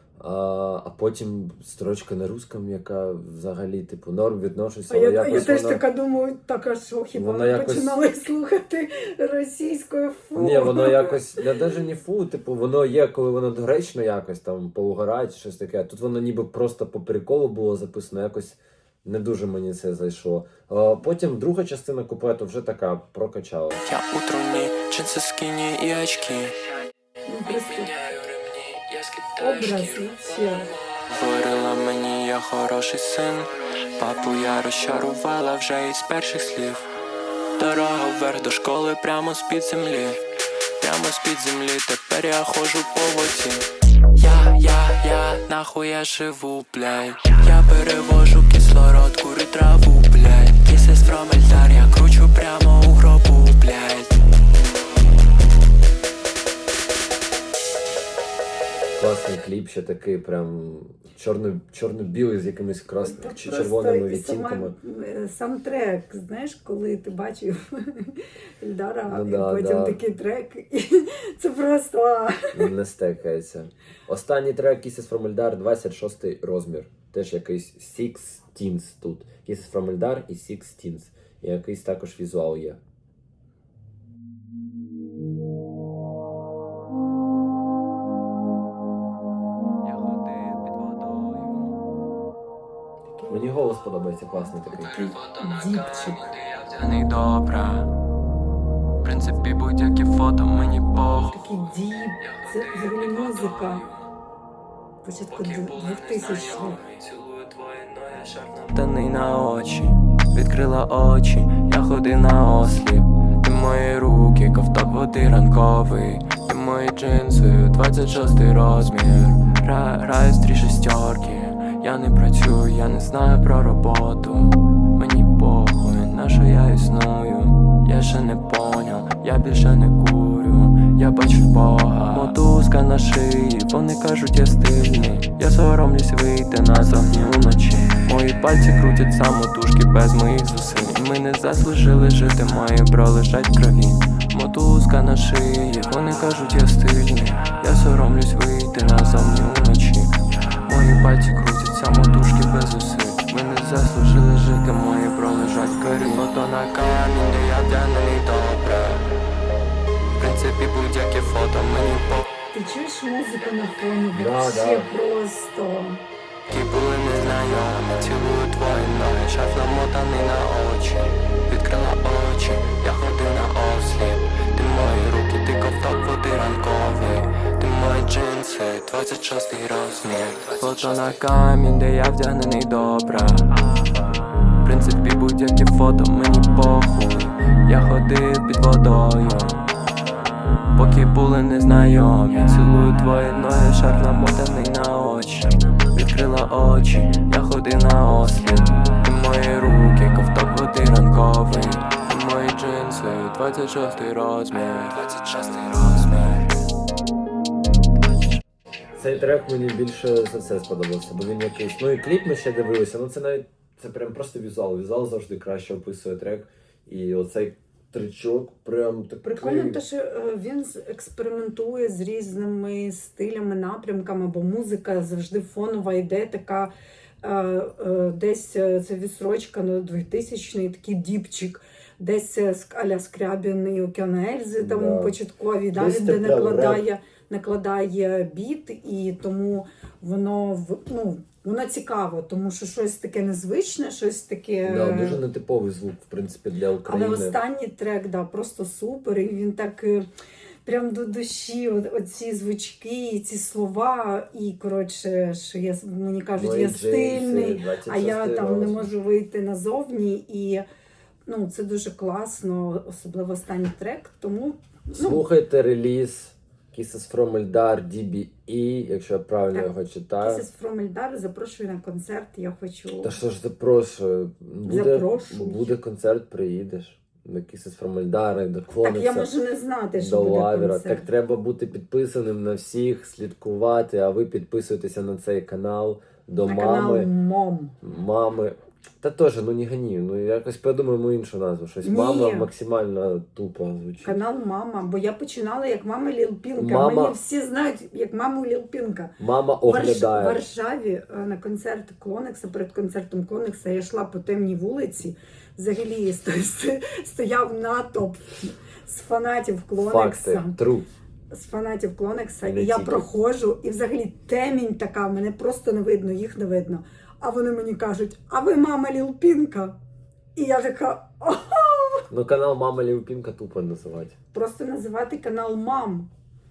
а, а потім строчка на русском, яка взагалі типу норм відношуся. А я, я якось теж вона... така думаю, так а що, хіба ми якось- починали слухати російською фу? Ні, воно якось я навіть не фу, типу, воно є, коли воно доречно якось там поугарає чи щось таке. Тут воно ніби просто по приколу було записано, якось не дуже мені це зайшло. А, потім друга частина куплету вже така прокачала. я у труні, джинси скіні і очки. Ну, просто я скидаю образ шкіру. і все. Говорила мені, я хороший син. Папу я розчарувала вже із перших слів. Дорога вверх до школи прямо з-під землі. Прямо з-під землі, тепер я ходжу по воді. Я, я, я, нахуй я живу, блядь. Я перевожу кислород, курю траву, блядь. Кісес фромельтар, я кручу прямо Класний кліп, ще такий прям чорно, чорно-білий з якимись крас... Так чи червоними сама- відтінками. е, Сам трек, знаєш, коли ти бачив Ільдара, Ну і да, потім да. такий трек, і це просто а. Не стекається. Останній трек Kisses from Eldar, 26 розмір. Теж якийсь Six Teens тут. Kisses from Eldar і Six Teens. І якийсь також візуал є. Голос подобається класний такий. діпчик. вдягний. В принципі, будь-які фото мені похуй. Такий діп, це взагалі музика. Початку 2000-х. Таний на очі, відкрила очі, я ходив на осліп. Ти мої руки, ковток води ранковий. Ти мої джинси, 26 розмір. Гра, граю з три шестерки. Я не працюю, я не знаю про роботу. Мені похуй, на що я існую. Я ще не поняв, я більше не курю. Я бачу Бога, мотузка на шиї, вони кажуть, я стильний. Я соромлюсь вийти назовні уночі. Мої пальці крутять самотужки без моїх зусиль. Ми не заслужили жити, мої бро лежать в крові. Мотузка на шиї, вони кажуть, я стильний. Я соромлюсь вийти назовні уночі. Мої пальці крутять самотужки без зусиль. Ми не заслужили жити, мої бро лежать в крові. Фото на камінь, де я вдягнений добре. В принципі, будь-яке фото мені по. Ти чуєш музику на фоні? Да, Вообще да. просто. Ті були незнайомі, цілую твої ноги, шарф намотаний на очі, відкрила очі, я ходив на осліп. Ти мої руки, ти ковток води ранковий, мої джинси, 26 розмір. Фото на камінь, де я вдягнений добре. В принципі, будь-яке фото мені похуй. Я ходив під водою. Поки були незнайомі, цілую твої ноги, шарф намотаний на очі. Відкрила очі, я ходив на осліп. Ти мої руки, ковток води ранковий. Ти мої джинси, 26 розмір. 26 розмір. Цей трек мені більше за все сподобався, бо він якийсь. Ну і кліп ми ще дивилися. Ну це навіть це прям просто візуал. Візуал завжди краще описує трек. І оцей тричок прям такий. Прикольно, те, що е, він з- експериментує з різними стилями, напрямками, бо музика завжди фонова йде така. е, е, Десь е, це відсрочка на 2000-й, такий діпчик, десь е, ск- аля Скрябін і Океан Ельзи, там Да. початкові, да, Десь де прям накладає, накладає біт, і тому воно ну, воно цікаво, тому що щось таке незвичне, щось таке. Да, дуже нетиповий звук, в принципі, для України. Але останній трек, да, просто супер. І він так е, прям до душі, оці звучки, ці слова. І коротше, що я мені кажуть, і я стильний, а я там не можу вийти назовні. І ну, це дуже класно, особливо останній трек. Тому ну, Слухайте реліз Kisses from Eldar DBE, якщо я правильно його читаю. Kisses from Eldar запрошую на концерт. Я хочу. Та що ж запрошую? Буде, Запрошуй. буде концерт, приїдеш. На Kisses from Eldar, до Так, я можу не знати, що до буде лавера. концерт. Так треба бути підписаним на всіх, слідкувати, а ви підписуєтеся на цей канал до на мами. канал Мом. Мами. Та теж, ну не гані. Ну якось придумаємо іншу назву. Щось Ні. мама максимально тупо звучить. Канал Мама, бо я починала як мама Ліл Пінка. Мама- Мені всі знають як маму Ліл Пінка. Мама В оглядає. В Варшаві е, на концерт Клонекса, перед концертом Клонекса я йшла по темній вулиці. Взагалі сто- сто- стояв натовп з фанатів Факти. Клонекса. Тру. З фанатів Клонекса. І не І я тільки. проходжу, і взагалі темінь така, мене просто не видно, їх не видно. А вони мені кажуть: а ви мама Лілпінка? І я така! Ну канал Мама Лівпінка тупо називати. просто називати канал Мам.